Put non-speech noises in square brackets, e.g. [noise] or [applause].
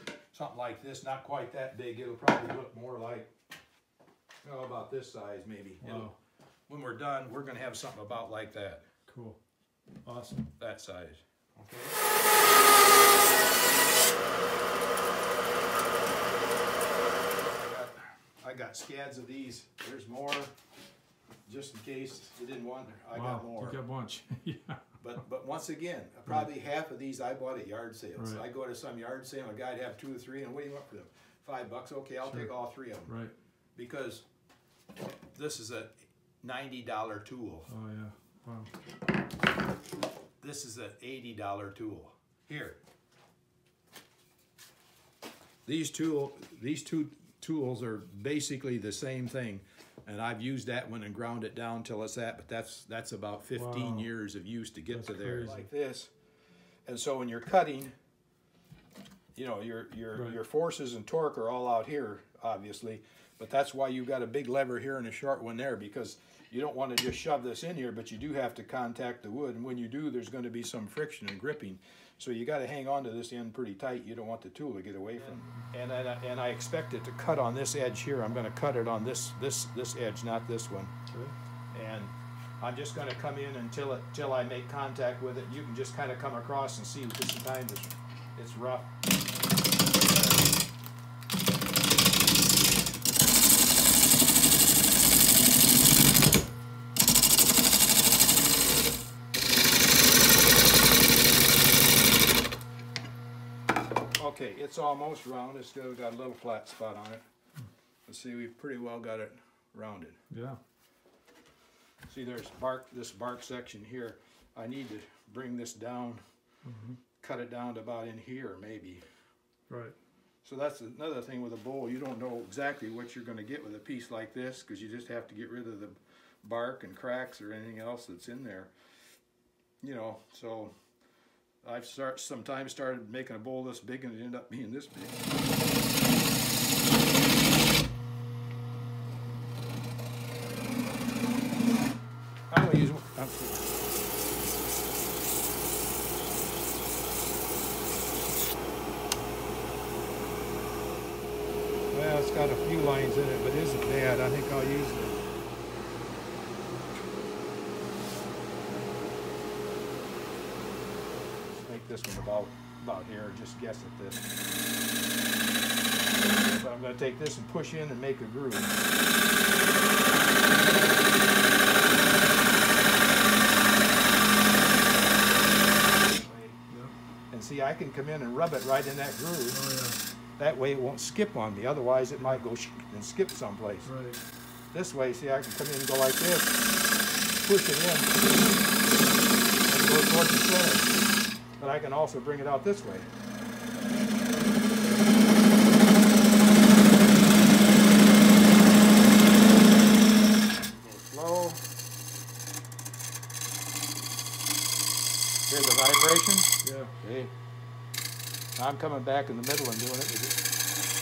something like this. Not quite that big. It'll probably look more like oh, about this size maybe. It'll- Wow, when we're done, we're gonna have something about like that, cool, awesome. that size. Okay. I got- I got scads of these. There's more, just in case you didn't wonder. I wow, got more. You got a bunch. [laughs] yeah. But but once again, probably half of these I bought at yard sales. Right. I go to some yard sale, a guy'd have two or three, and what do you want for them? Five bucks? Okay, I'll take all three of them Right. because this is a ninety dollar tool. Oh yeah. Wow. This is an eighty dollar tool. Here. These tool these two tools are basically the same thing. And I've used that one and ground it down till it's that, but that's that's about fifteen Wow. years of use to get That's to there crazy. like this. And so when you're cutting, you know, your your Right. your forces and torque are all out here, obviously. But that's why you've got a big lever here and a short one there because you don't want to just shove this in here, but you do have to contact the wood. And when you do, there's going to be some friction and gripping. So you got to hang on to this end pretty tight. You don't want the tool to get away from. it. And I, and I expect it to cut on this edge here. I'm going to cut it on this this this edge, not this one. Okay. And I'm just going to come in until it till I make contact with it. You can just kind of come across and see because sometimes it's, it's rough. Okay, it's almost round. It's still got a little flat spot on it. Let's see, we've pretty well got it rounded. Yeah. See, there's bark, this bark section here. I need to bring this down, mm-hmm. cut it down to about in here, maybe. Right. So that's another thing with a bowl. You don't know exactly what you're gonna get with a piece like this, cause you just have to get rid of the bark and cracks or anything else that's in there. You know, so I've start, sometimes started making a bowl this big and it ended up being this big. I'm gonna use, I'm- Well, it's got a few lines in it, but isn't bad. I think I'll use it. Make this one about about here. Just guess at this. So I'm going to take this and push in and make a groove. And see, I can come in and rub it right in that groove. Oh yeah. That way it won't skip on me. Otherwise, it might go sh- and skip someplace. Right. This way, see, I can come in and go like this, push it in, and go towards the center. But I can also bring it out this way. Slow. Hear the vibration? Yeah. Okay. I'm coming back in the middle and doing it.